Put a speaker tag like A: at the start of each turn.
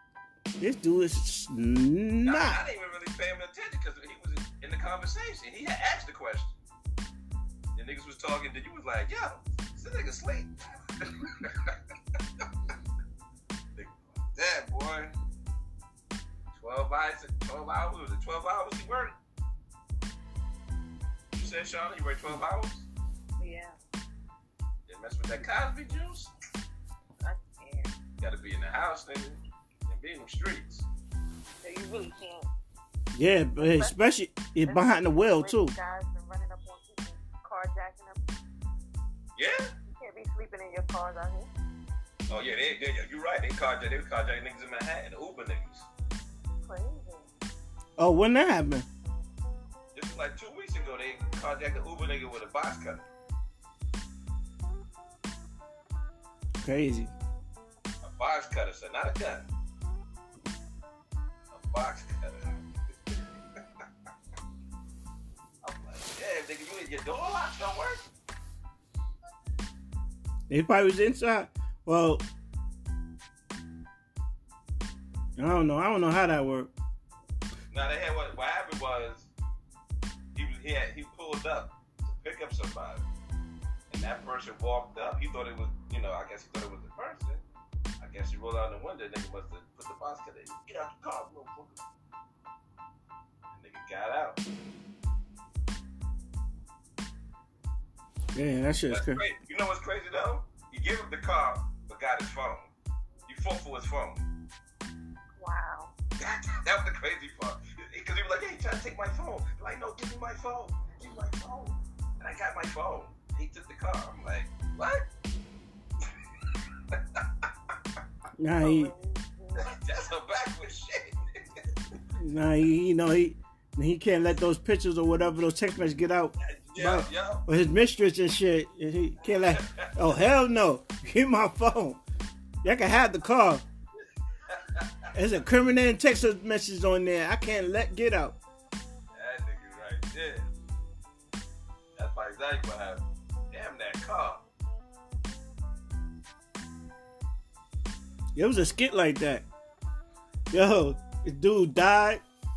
A: this dude is
B: I,
A: not.
B: I didn't even really pay him attention because he was in the conversation. He had asked the question. The niggas was talking, then you was like, yo, this nigga sleep. Damn, boy. 12 hours, 12 hours, was it 12 hours he worked? You said, Sean, he worked 12 hours?
C: Yeah.
B: Didn't mess with that Cosby juice?
C: I can't.
B: Gotta be in the house, nigga. And be in the streets.
C: So you really can't.
A: Yeah, but especially it's behind the wheel too.
C: Guys been running up on people, carjacking them.
B: Yeah?
C: You can't be sleeping in your cars out here.
B: Oh, yeah, they, they, you're right. They carjacked, they carjacked niggas in Manhattan, the Uber niggas.
A: Oh, when that happened?
B: This was like two weeks ago. They the Uber nigga with a box cutter.
A: Crazy.
B: A box cutter, so not a gun. A box cutter. I'm like, damn, nigga, you your door locks don't work?
A: They probably was inside. Well, I don't know. I don't know how that worked.
B: Now they had what, what happened was he was he had he pulled up to pick up somebody, and that person walked up. He thought it was you know I guess he thought it was the person. I guess he rolled out the window. Nigga must have put the box cutter. in. Get out the car, motherfucker. And nigga got out.
A: Yeah, that shit's
B: That's
A: crazy.
B: crazy. You know what's crazy though? He gave him the car, but got his phone. He fought for his phone.
C: Wow.
B: That, that was the crazy part. Because he was like, hey, trying to take my phone. I'm like, no, give me my phone. Give me my phone. And I got my phone. He took the car. I'm like, what?
A: Nah, he,
B: That's a backwards shit.
A: nah, he, you know, he, he can't let those pictures or whatever those text messages get out.
B: Yeah, yeah.
A: Or his mistress and shit. He can't let. Oh hell no! Give my phone. Y'all can have the car. There's a criminal text message on there. I can't let get out.
B: That nigga right there. That's probably exactly what happened. Damn that car.
A: It was a skit like that. Yo, this dude died,